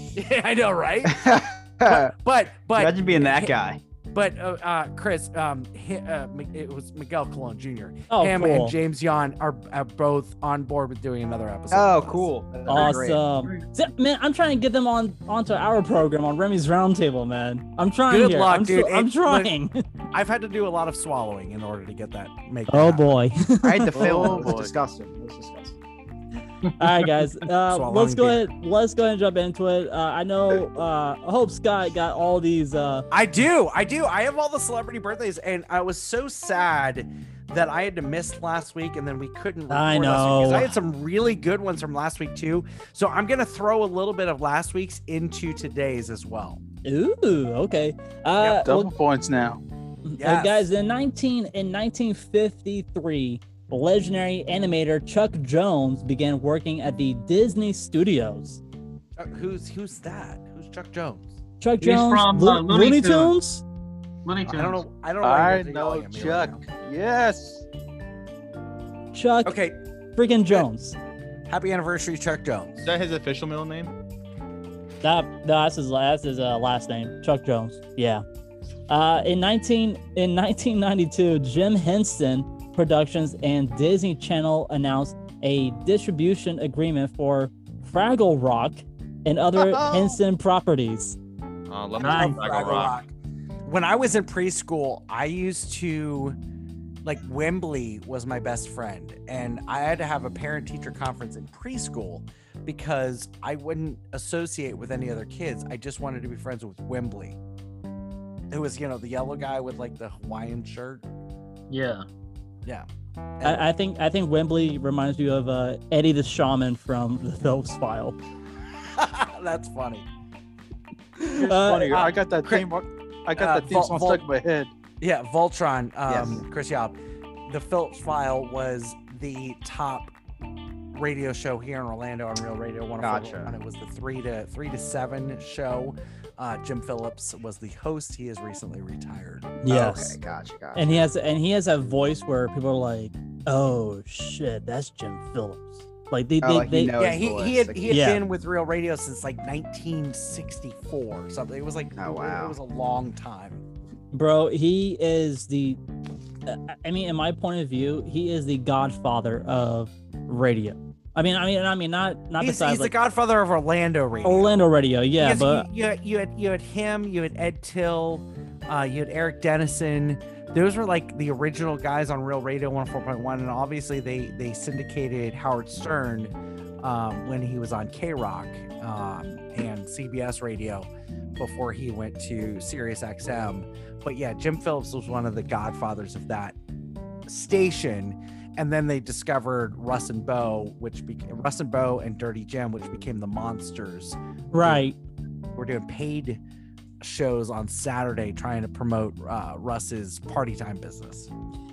Yeah, I know, right? But but but Imagine being that guy. But uh, uh, Chris, um, hi, uh, it was Miguel Colon Jr. Oh, Him cool. and James Yon are, are both on board with doing another episode. Oh, cool. That'd great. Awesome. See, Man, I'm trying to get them on onto our program on Remy's Roundtable, man. I'm trying Good here. luck, I'm, dude. so- I'm It- trying. I've had to do a lot of swallowing in order to get that. Make that oh happen. boy. I had to film. Oh, it was disgusting. It was disgusting. All right, guys. Uh, let's go beer. ahead. Let's go ahead and jump into it. Uh, I know. Uh, I hope Scott got all these. Uh, I do. I do. I have all the celebrity birthdays, and I was so sad that I had to miss last week, and then we couldn't. Record I Last week 'cause know. I had some really good ones from last week too. So I'm gonna throw a little bit of last week's into today's as well. ooh. Okay. Uh, well, Double points now. Uh, Yes. guys, in 19 in 1953, legendary animator Chuck Jones began working at the Disney Studios. Uh, who's who's that? Who's Chuck Jones? Chuck He's Jones, from, Lo- uh, Looney Looney Tunes. Tunes. Looney Tunes. I don't know. I don't know. I you're know yelling at me right Chuck. Yes. Chuck Okay. freaking Jones. Happy anniversary, Chuck Jones. Is that his official middle name? That that's his that's his uh, last name, Chuck Jones. Yeah. Uh, in 19 in 1992, Jim Henson Productions and Disney Channel announced a distribution agreement for Fraggle Rock and other Henson properties. Uh, let me Nice. know Fraggle Rock. When I was in preschool, I used to like Wembley was my best friend, and I had to have a parent teacher conference in preschool because I wouldn't associate with any other kids. I just wanted to be friends with Wembley. It was, you know, the yellow guy with like the Hawaiian shirt. Yeah. I, I think I think Wembley reminds you of uh, Eddie the Shaman from the Phillips File. That's funny. Uh, funny. uh, I got that Cri- theme. I got uh, that theme Vol- song Vol- stuck in my head. Yeah, Voltron, um, Yes. Chris Yob. The Phillips File was the top radio show here in Orlando on Real Radio 104.1. Gotcha. It was the three to three to seven show. Uh, Jim Phillips was the host. He is recently retired. Yes. Okay, gotcha, gotcha. And he has and he has that voice where people are like, "Oh shit, that's Jim Phillips." Like they Oh, they, he they yeah, he, voice, he had he had Yeah. been with Real Radio since like 1964 or something. It was like Oh, it- wow. it was a long time. bro, he is the. uh, I mean, in my point of view, he is the godfather of radio. I mean, I mean, I mean, not not He's, besides he's the godfather of Orlando Radio. Orlando radio, yeah, Because but you, you, had, you had you had him, you had Ed Till, uh, you had Eric Dennison. Those were like the original guys on Real Radio 104.1, and obviously they they syndicated Howard Stern um, when he was on K Rock um, and CBS Radio before he went to Sirius XM. But yeah, Jim Phillips was one of the godfathers of that station. And then they discovered Russ and Bo, which became Russ and Bo and Dirty Jim, which became the Monsters right, we're doing paid shows on Saturday trying to promote uh, Russ's party time business.